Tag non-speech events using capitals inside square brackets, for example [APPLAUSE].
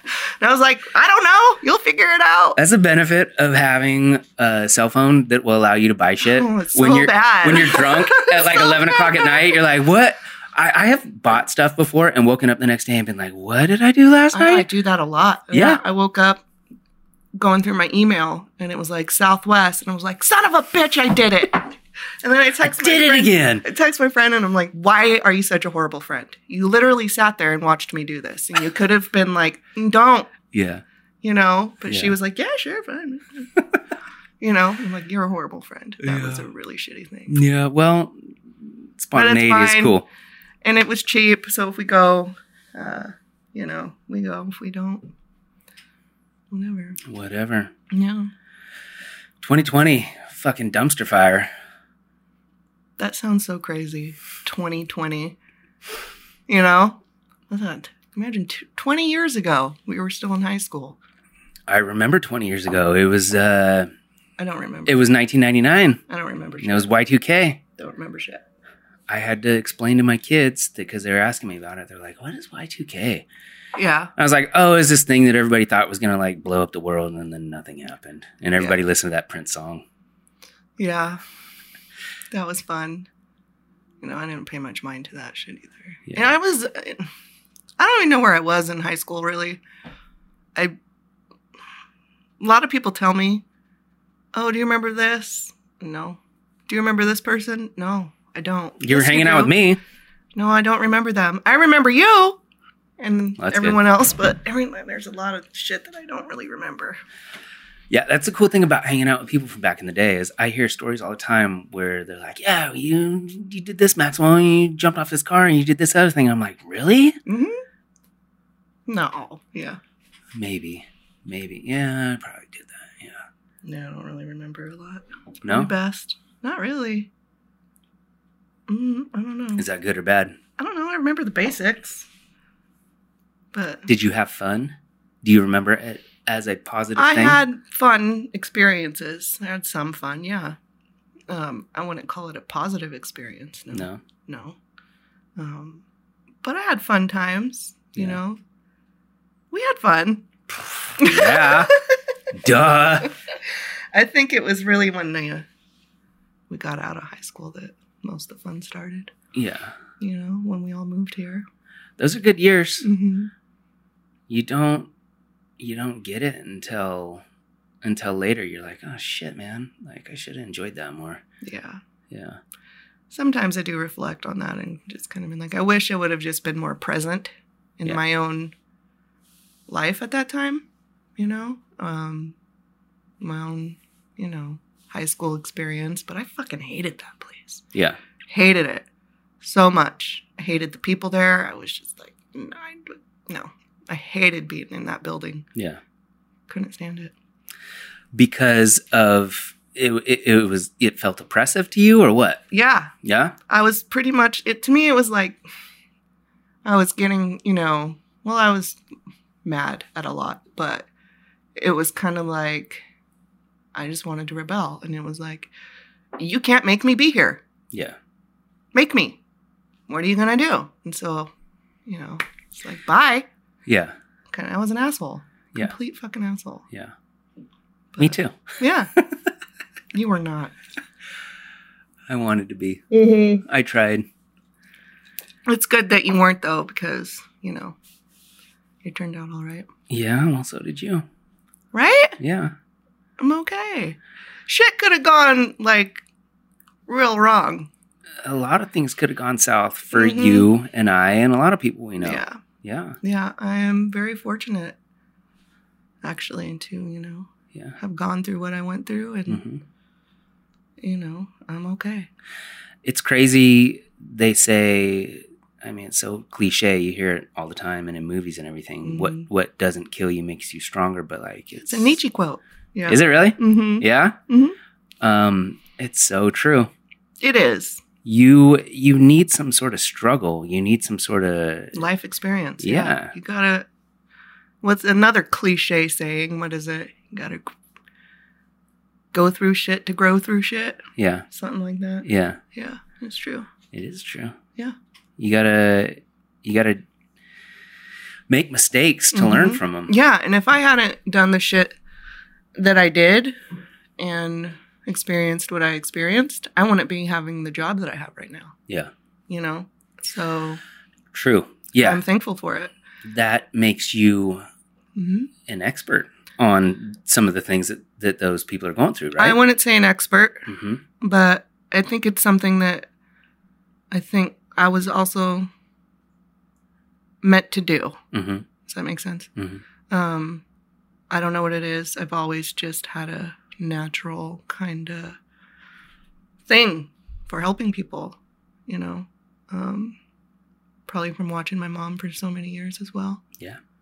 and I was like, I don't know. You'll figure it out. That's a benefit of having a cell phone that will allow you to buy shit Oh, it's when so you're bad. when you're [LAUGHS] drunk at like So eleven o'clock at bad. night. You're like, what? I, I have bought stuff before and woken up the next day and been like, what did I do last Oh, I, I night? do that a lot. Yeah. I woke up going through my email and it was like Southwest and I was like, son of a bitch, I did it. [LAUGHS] And then I I text my did it friend- again. I text my friend and I'm like, why are you such a horrible friend? You literally sat there and watched me do this. And you could have been like, "Mm, don't, Yeah. you know? But she Yeah. was like, yeah, sure, fine. [LAUGHS] you know? I'm like, you're a horrible friend. That was Yeah. a really shitty thing. Yeah. Well, spontaneity is fine. cool. And it was cheap. So if we go, uh, you know, we go. If we don't, whatever. Whatever. Yeah. 2020, fucking dumpster fire. That sounds so crazy. 2020. You know? What's that? Imagine t- 20 years ago, we were still in high school. I remember 20 years ago. It was uh, I don't remember. it was 1999. I don't remember shit. And it was Y2K. Don't remember shit. I had to explain to my kids because they were asking me about it. They're like, "What is Y2K?" Yeah. I was like, "Oh, is this thing that everybody thought was gonna like blow up the world, and then nothing happened, and everybody listened to that Prince song." Yeah. That was fun. You know, I didn't pay much mind to that shit either. Yeah. And I was, I don't even know where I was in high school, really. I, a lot of people tell me, oh, do you remember this? No. Do you remember this person? No, I don't. You were "Yes, hanging out with do." me. No, I don't remember them. I remember you and Well, that's good. everyone else, but everyone, there's a lot of shit that I don't really remember. Yeah, that's the cool thing about hanging out with people from back in the day is I hear stories all the time where they're like, "Yeah, you you did this, Maxwell. and You jumped off this car and you did this other thing." I'm like, "Really? hmm No. Yeah. Maybe, maybe. Yeah, I probably did that. Yeah. No, I don't really remember a lot. No, The best. Not really. Mm, I don't know. is that good or bad? I don't know. I remember the basics. But Did you have fun? Do you remember it as a positive I thing? had fun experiences. I had some fun, yeah. um, I wouldn't call it a positive experience. No. No. no. Um, but I had fun times, you Yeah. know. We had fun. Yeah. [LAUGHS] Duh. [LAUGHS] I think it was really when uh, we got out of high school that most of the fun started, Yeah. you know, when we all moved here. Those are good years. Mm-hmm. You don't you don't get it until until later. You're like, oh shit, man. Like I should have enjoyed that more. Yeah. Yeah. Sometimes I do reflect on that and just kind of been like, I wish I would have just been more present in Yeah. my own life at that time, you know, um, my own, you know, high school experience. But I fucking hated that place. Yeah. hated it so much. I hated the people there. I was just like, "No, I d- no, I hated being in that building. Yeah. Couldn't stand it. Because of it, it, it was it felt oppressive to you or what? Yeah, Yeah. I was pretty much it. To me, it was like I was getting, you know, well, I was mad at a lot, but it was kind of like I just wanted to rebel, and it was like, you can't make me be here. Yeah. Make me. What are you gonna do? And so, you know, it's like bye. Yeah. Kind of, I was an asshole. Yeah. Complete fucking asshole. Yeah. Me But- too. Yeah. you were not. I wanted to be. I tried. It's good that you weren't though, because you know, you turned out all right. Yeah, well, so did you. Right? Yeah. I'm okay. Shit could have gone like real wrong. A lot of things could have gone south for Mhm. you and I and a lot of people we know. Yeah. Mm-hmm. Yeah. Yeah. I am very fortunate actually to, you know, Yeah. have gone through what I went through and hmm you know, I'm okay. It's crazy. They say, I mean, it's so cliche. You hear it all the time and in movies and everything. What Mhm. what doesn't kill you makes you stronger. But like, it's, It's a Nietzsche quote. Yeah. Is it really? Mm-hmm. Yeah. Mhm. Um, it's so true. It is. You you need some sort of struggle. You need some sort of life experience. Yeah. You gotta, what's another cliche saying? What is it? You gotta go through shit to grow through shit. yeah Something like that. yeah. Yeah, it's true. It is true. Yeah. You gotta you gotta make mistakes to learn Mhm. from them. Yeah, and if I hadn't done the shit that I did and experienced what I experienced, I wouldn't be having the job that I have right now, Yeah. you know? So True. Yeah. I'm thankful for it. that makes you hmm an expert on some of the things that, that those people are going through, right? I wouldn't say an expert, hmm but I think it's something that I think I was also meant to do. hmm Does that make sense? Mhm. Um, I don't know what it is. I've always just had a natural kind of thing for helping people, you know. Um, probably from watching my mom for so many years as well. Yeah.